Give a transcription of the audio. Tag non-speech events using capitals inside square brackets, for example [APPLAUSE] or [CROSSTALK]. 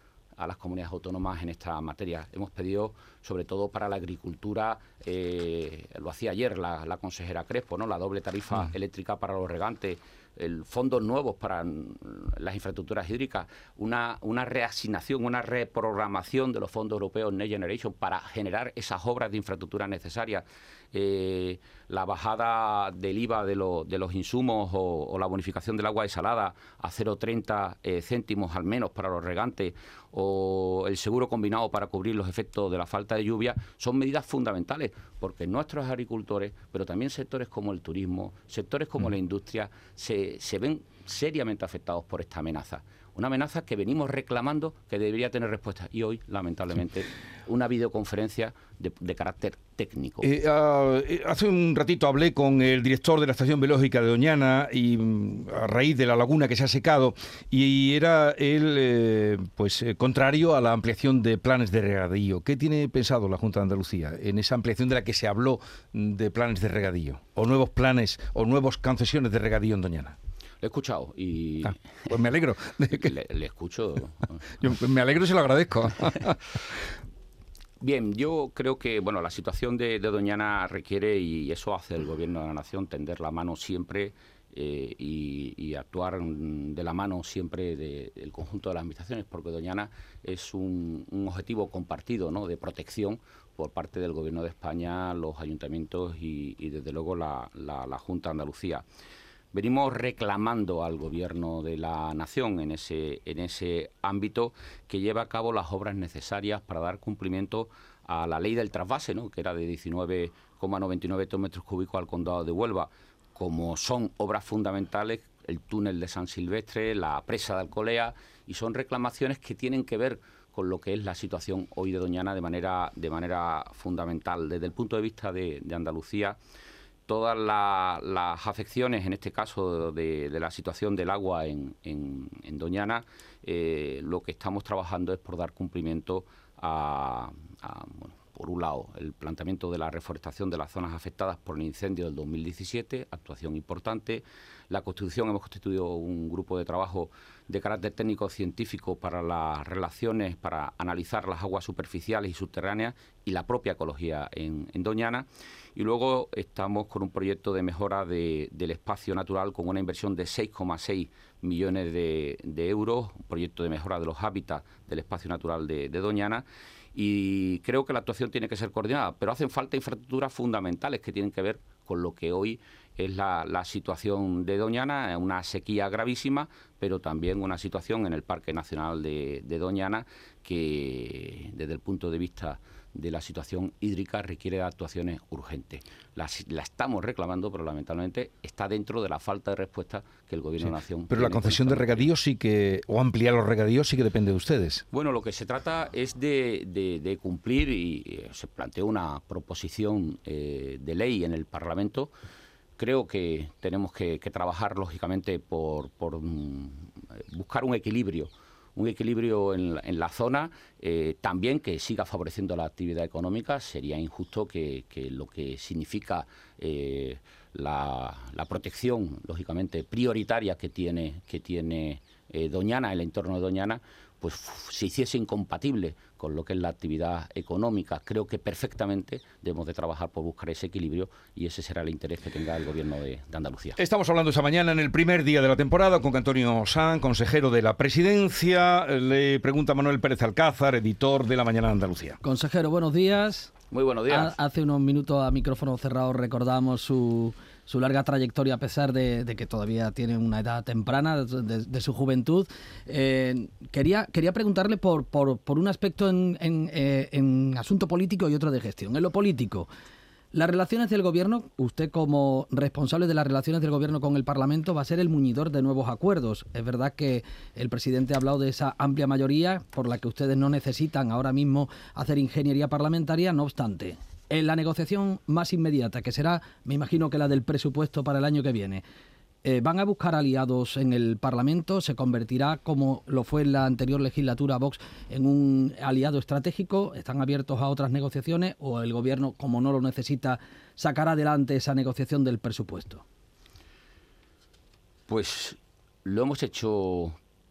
a las comunidades autónomas en esta materia. Hemos pedido, sobre todo para la agricultura, eh, lo hacía ayer la, consejera Crespo, ¿no? la doble tarifa mm. eléctrica para los regantes, el fondos nuevos para las infraestructuras hídricas, una, una reasignación, una reprogramación de los fondos europeos Next Generation para generar esas obras de infraestructura necesarias. Eh, la bajada del IVA de, de los insumos o, la bonificación del agua desalada a 0,30 eh, céntimos al menos para los regantes o el seguro combinado para cubrir los efectos de la falta de lluvia son medidas fundamentales porque nuestros agricultores, pero también sectores como el turismo, sectores como mm. la industria, se, se ven seriamente afectados por esta amenaza. Una amenaza que venimos reclamando que debería tener respuesta. Y hoy, lamentablemente, una videoconferencia de, carácter técnico. Eh, ah, eh, hace un ratito hablé con el director de la Estación Biológica de Doñana y mm, a raíz de la laguna que se ha secado y era él eh, pues contrario a la ampliación de planes de regadío. ¿Qué tiene pensado la Junta de Andalucía en esa ampliación de la que se habló mm, de planes de regadío o nuevos planes o nuevas concesiones de regadío en Doñana? Le he escuchado y... Ah, pues me alegro. le, escucho. [LAUGHS] me alegro y se lo agradezco. [LAUGHS] Bien, yo creo que bueno la situación de, Doñana requiere, y eso hace el Gobierno de la Nación, tender la mano siempre eh, y, actuar de la mano siempre del conjunto de las administraciones, porque Doñana es un, objetivo compartido ¿no? de protección por parte del Gobierno de España, los ayuntamientos y, desde luego la, la Junta de Andalucía venimos reclamando al gobierno de la nación en ese, en ese ámbito que lleva a cabo las obras necesarias para dar cumplimiento a la ley del trasvase, ¿no? que era de 19,99 hectómetros cúbicos al condado de Huelva, como son obras fundamentales el túnel de San Silvestre, la presa de Alcolea, y son reclamaciones que tienen que ver con lo que es la situación hoy de Doñana de manera, de manera fundamental. Desde el punto de vista de Andalucía, todas las afecciones, en este caso de, la situación del agua en, Doñana, eh, lo que estamos trabajando es por dar cumplimiento a, por un lado, el planteamiento de la reforestación de las zonas afectadas por el incendio del 2017, actuación importante. La Constitución, hemos constituido un grupo de trabajo de carácter técnico-científico para las relaciones, para analizar las aguas superficiales y subterráneas y la propia ecología en, Doñana. Y luego estamos con un proyecto de mejora del espacio natural con una inversión de 6,6 millones de, euros, un proyecto de mejora de los hábitats del espacio natural de, de Doñana y creo que la actuación tiene que ser coordinada, pero hacen falta infraestructuras fundamentales que tienen que ver con lo que hoy es la, situación de Doñana, una sequía gravísima, pero también una situación en el Parque Nacional de, de Doñana que desde el punto de vista de la situación hídrica requiere de actuaciones urgentes. La, estamos reclamando, pero lamentablemente está dentro de la falta de respuesta que el Gobierno de la Nación. Pero la concesión de regadíos sí que, o ampliar los regadíos sí que depende de ustedes. Bueno, lo que se trata es de, cumplir y eh, se planteó una proposición eh, de ley en el Parlamento. Creo que tenemos que, trabajar, lógicamente, por, por mm, buscar un equilibrio un equilibrio en, la zona, eh, también que siga favoreciendo la actividad económica. Sería injusto que, lo que significa eh, la, protección, lógicamente, prioritaria que tiene, que tiene eh, Doñana, el entorno de Doñana, pues se hiciese incompatible con lo que es la actividad económica. Creo que perfectamente debemos de trabajar por buscar ese equilibrio y ese será el interés que tenga el Gobierno de, Andalucía. Estamos hablando esa mañana en el primer día de la temporada con Antonio San, consejero de la Presidencia. Le pregunta Manuel Pérez Alcázar, editor de La Mañana de Andalucía. Consejero, buenos días. Muy buenos días. hace unos minutos a micrófono cerrado recordamos su su larga trayectoria a pesar de, que todavía tiene una edad temprana de, su juventud. Eh, quería, quería preguntarle por, por, por un aspecto en, eh, en, asunto político y otro de gestión. En lo político, las relaciones del gobierno, usted como responsable de las relaciones del gobierno con el Parlamento va a ser el muñidor de nuevos acuerdos. Es verdad que el presidente ha hablado de esa amplia mayoría por la que ustedes no necesitan ahora mismo hacer ingeniería parlamentaria, no obstante en la negociación más inmediata, que será, me imagino que la del presupuesto para el año que viene, eh, ¿van a buscar aliados en el Parlamento? ¿Se convertirá, como lo fue en la anterior legislatura Vox, en un aliado estratégico? ¿Están abiertos a otras negociaciones? ¿O el Gobierno, como no lo necesita, sacará adelante esa negociación del presupuesto? Pues lo hemos hecho